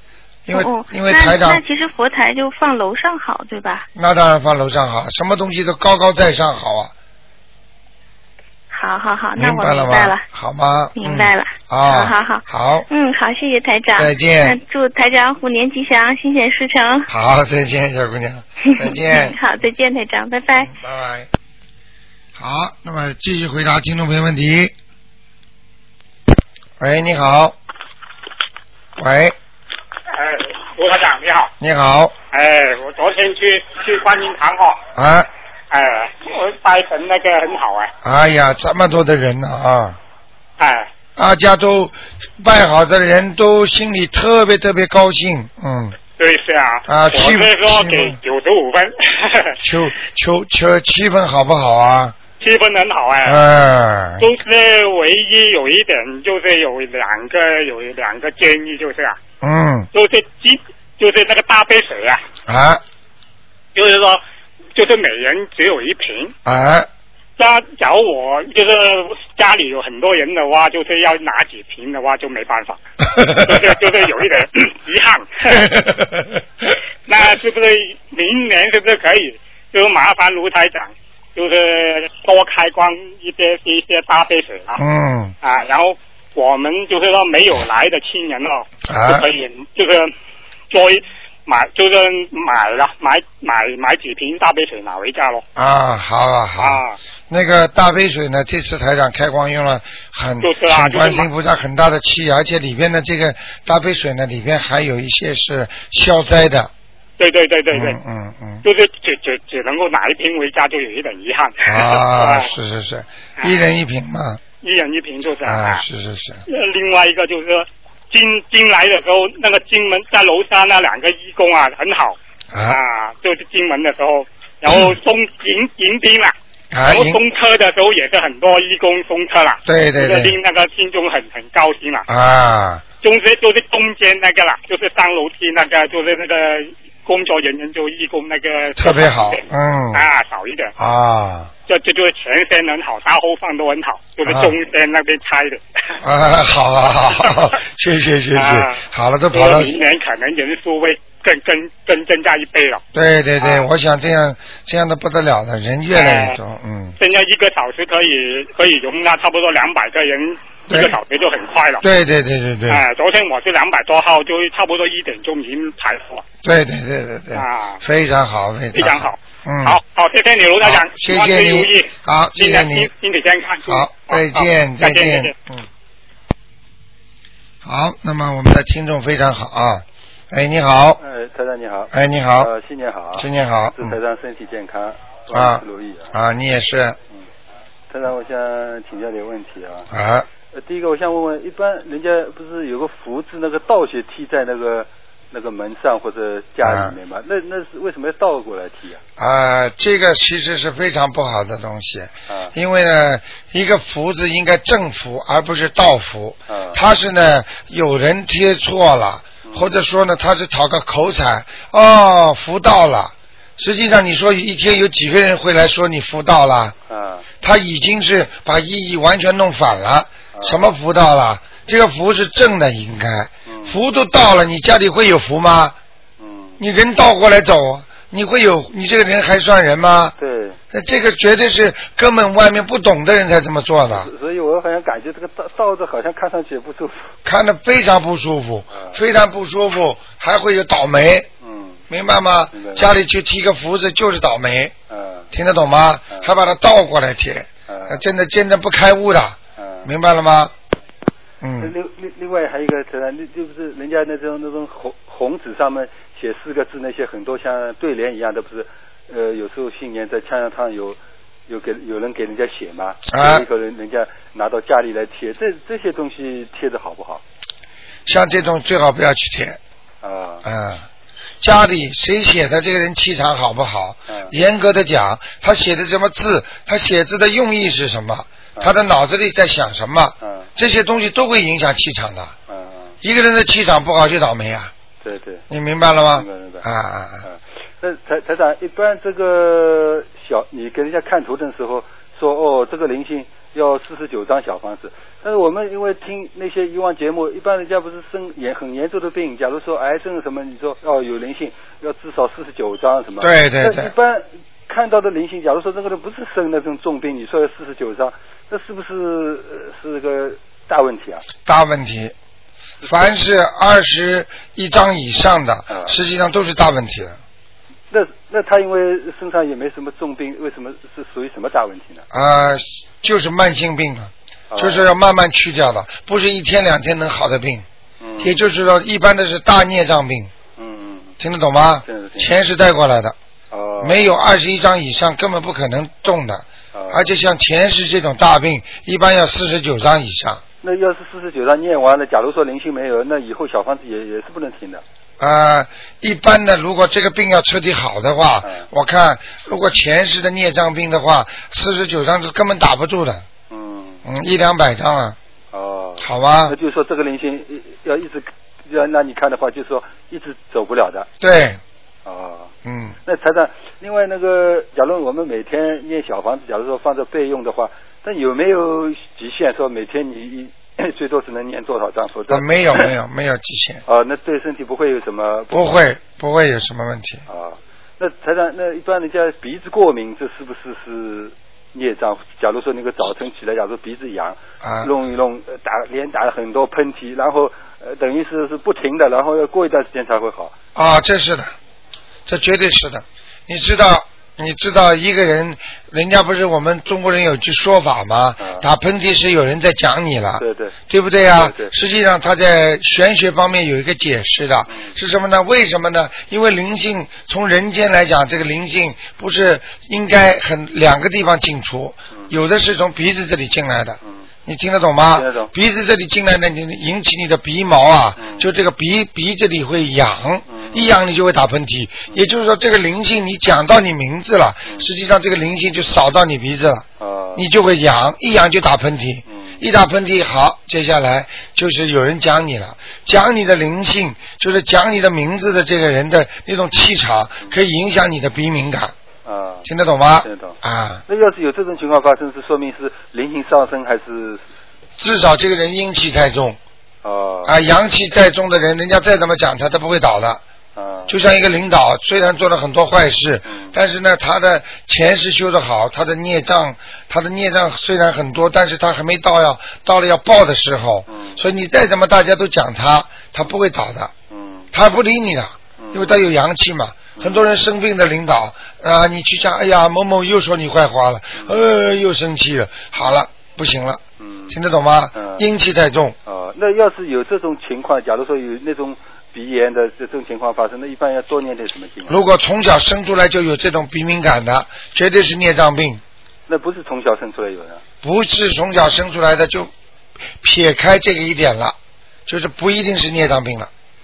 因为、哦、因为台那那长其实佛台就放楼上好，对吧？那当然放楼上好，什么东西都高高在上好啊，好好好，那明我白明吗？白了。好吗？明白了嗯、啊，好好好好，嗯，好，谢谢台长。再见那祝台长虎年吉祥，心想事成。，好，再见，小姑娘，再见 好，再见，台长，拜拜。拜拜。好，那么继续回答听众朋友问题。喂，你好。喂，哎，卢科长你好，你好，哎，我昨天去去观音堂哈，啊，哎，我拜神那个很好哎，哎呀，这么多的人呢啊，哎，大家都拜好的人都心里特别特别高兴，嗯，对是啊，啊我气是说气给九十五分，求求求气氛好不好啊？气氛很好哎，哎，就是唯一有一点就是有两个有两个建议就是啊，嗯，就是今就是那个大杯水啊，啊，就是说就是每人只有一瓶。哎，那假如我就是家里有很多人的话，就是要拿几瓶的话就没 办法，就是就是有一点嗯遗憾。那是不是明年是不是可以？就是麻烦卢台长，就是多开光一些一些大杯水啊、嗯，啊，然后我们就是说没有来的亲人哦，啊就可以就是做一买就是买了买买买几瓶大杯水拿回家咯。啊，好啊好啊，那个大杯水呢，这次台长开光用了很就是啊很观就是世嘛音菩萨很大的气，啊而且里边的这个大杯水呢，里边还有一些是消灾的。对对对对对，嗯嗯 嗯。就是只只只能够拿一瓶回家，就有一点遗憾。啊，是吧是是是，一人一瓶嘛。 一人一瓶就是啊，是是是。呃另外一个就是说进进来的时候，那个金门在楼下那两个义工啊很好啊就是进门的时候，然后送迎迎宾啦，啊，然后您送车的时候也是很多义工送车啦，对对就是对令那个听众很很高兴啦。啊，就是就是中间那个啦，就是上楼梯那个，就是那个工作人员就义工那个特别好，嗯啊少一点，啊这这就是前身很好，大后放都很好，就是中间那边拆的。啊，好啊 好，谢谢谢谢啊，好了，都所跑到以明年可能人数会更更更增加一倍了。对对对，啊哎我想这样这样的不得了的，人越来越多，嗯，现在一个小时可以可以容纳差不多两百个人，一对个小时就很快了。对对对对对，啊，昨天我是两百多号，就差不多一点钟已经排好了。对对对对对啊，非常好非非常好，嗯，好好，谢谢你卢台长好，谢万谢事如你意，，好，谢今谢年你身，身体健康，好，再见，再见，再见见。，嗯。好，那么我们的听众非常好啊，哎，你好，呃哎，台长你好。哎，你好，呃，新年好啊。新年好，祝台嗯长身体健康，啊万事如意啊。啊，你也是台长，我想请教点问题啊。啊，呃，第一个，我想问问，一般人家不是有个福字那个倒血贴在那个那个门上或者家里面嗯嘛？那那是为什么要倒过来贴啊？啊，这个其实是非常不好的东西，啊因为呢，一个福字应该正福而不是倒福，啊嗯它是呢有人贴错了，或者说呢他是讨个口彩，哦，福到了。实际上，你说一天有几个人会来说你福到了？啊他已经是把意义完全弄反了。什么福到了？这个福是正的，应该嗯福都到了，你家里会有福吗？嗯，你人倒过来走，啊你会有你这个人还算人吗？对。那这个绝对是根本外面不懂的人才这么做的，所以我好像感觉这个倒倒着好像看上去也不舒服。看着非常不舒服，嗯非常不舒服，还会有倒霉，嗯明白吗明白？家里去贴个福字就是倒霉，嗯听得懂吗？嗯还把它倒过来贴，嗯真的真的不开悟的，嗯。哎明白了吗？嗯，另另另外还有一个，台长，那就是人家那种那种红红纸上面写四个字，那些很多像对联一样的，不是？呃，有时候新年在墙上上有有给有人给人家写嘛，啊有一个人人家拿到家里来贴，这这些东西贴的好不好？像这种最好不要去贴，啊、嗯，家里谁写的这个人气场好不好？嗯严格的讲，他写的什么字，他写字的用意是什么，他的脑子里在想什么，嗯这些东西都会影响气场的。嗯嗯，一个人的气场不好就倒霉啊，对对，你明白了吗明白明白？啊啊啊！嗯，那台台长，一般这个小你给人家看图的时候说哦，这个灵性要四十九张小房子，但是我们因为听那些以往节目，一般人家不是生严很严重的病，假如说癌症什么，你说哦有灵性要至少四十九张什么？对对但对一般看到的灵性，假如说那个人不是生那种重病，你说要四十九张，那是不是呃是个大问题啊？大问题，凡是二十一张以上的，嗯实际上都是大问题了。那那他因为身上也没什么重病，为什么是属于什么大问题呢？啊，就是慢性病啊了，哦就是要慢慢去掉的，不是一天两天能好的病。嗯也就是说，一般的是大孽障病，嗯嗯。听得懂吗听得？懂前世带过来的，哦，没有二十一张以上根本不可能动的。哦而且像前世这种大病，一般要四十九张以上。那要是四十九章念完了，假如说灵性没有，那以后小房子也也是不能停的。啊，一般的，如果这个病要彻底好的话嗯，我看如果前世的孽障病的话，四十九张是根本打不住的，嗯，嗯，一两百张啊，哦，好啊吧那？就是说这个灵性呃一要一直要让你看的话，就是说一直走不了的。对，哦，嗯，那台长，另外那个，假如我们每天念小房子，假如说放着备用的话，那有没有极限？说每天你一 最多只能念多少张？否则、啊，没有没有没有极限，啊，那对身体不会有什么不会不会有什么问题。啊？那台长，那一般人家鼻子过敏，这是不是是孽障？假如说那个早晨起来，假如鼻子痒，啊弄一弄，呃打连打了很多喷嚏，然后呃等于是是不停的，然后要过一段时间才会好。啊，这是的，这绝对是的。你知道，你知道一个人，人家不是我们中国人有句说法吗？嗯打喷嚏是有人在讲你了，对对，对不对啊？对对实际上他在玄学方面有一个解释的嗯，是什么呢？为什么呢？因为灵性从人间来讲，这个灵性不是应该很两个地方进出，嗯有的是从鼻子这里进来的。嗯你听得懂吗？听得懂鼻子这里进来呢，你引起你的鼻毛啊，嗯就这个鼻鼻这里会痒，嗯一痒你就会打喷嚏。也就是说，这个灵性你讲到你名字了，嗯实际上这个灵性就扫到你鼻子了，啊，你就会痒，一痒就打喷嚏。嗯一打喷嚏，好，接下来就是有人讲你了，讲你的灵性，就是讲你的名字的这个人的那种气场，可以影响你的鼻敏感，啊，听得懂吗？听得懂啊，那要是有这种情况发生，是说明是灵性上升还是至少这个人阴气太重，啊啊，阳气再重的人，人家再怎么讲他，他不会倒的。啊就像一个领导，虽然做了很多坏事嗯，但是呢，他的前世修得好，他的孽障，他的孽障虽然很多，但是他还没到要到了要报的时候。嗯所以你再怎么大家都讲他，他不会倒的，嗯他不理你的，嗯因为他有阳气嘛。嗯很多人生病的领导啊，你去讲，哎呀，某某又说你坏话了，呃，又生气了，好了，不行了，嗯听得懂吗嗯？阴气太重。啊，那要是有这种情况，假如说有那种鼻炎的这种情况发生，那一般要多念点什么经啊？如果从小生出来就有这种鼻敏感的，绝对是孽障病，那不是从小生出来有的。不是从小生出来的就撇开这个一点了，就是不一定是孽障病了，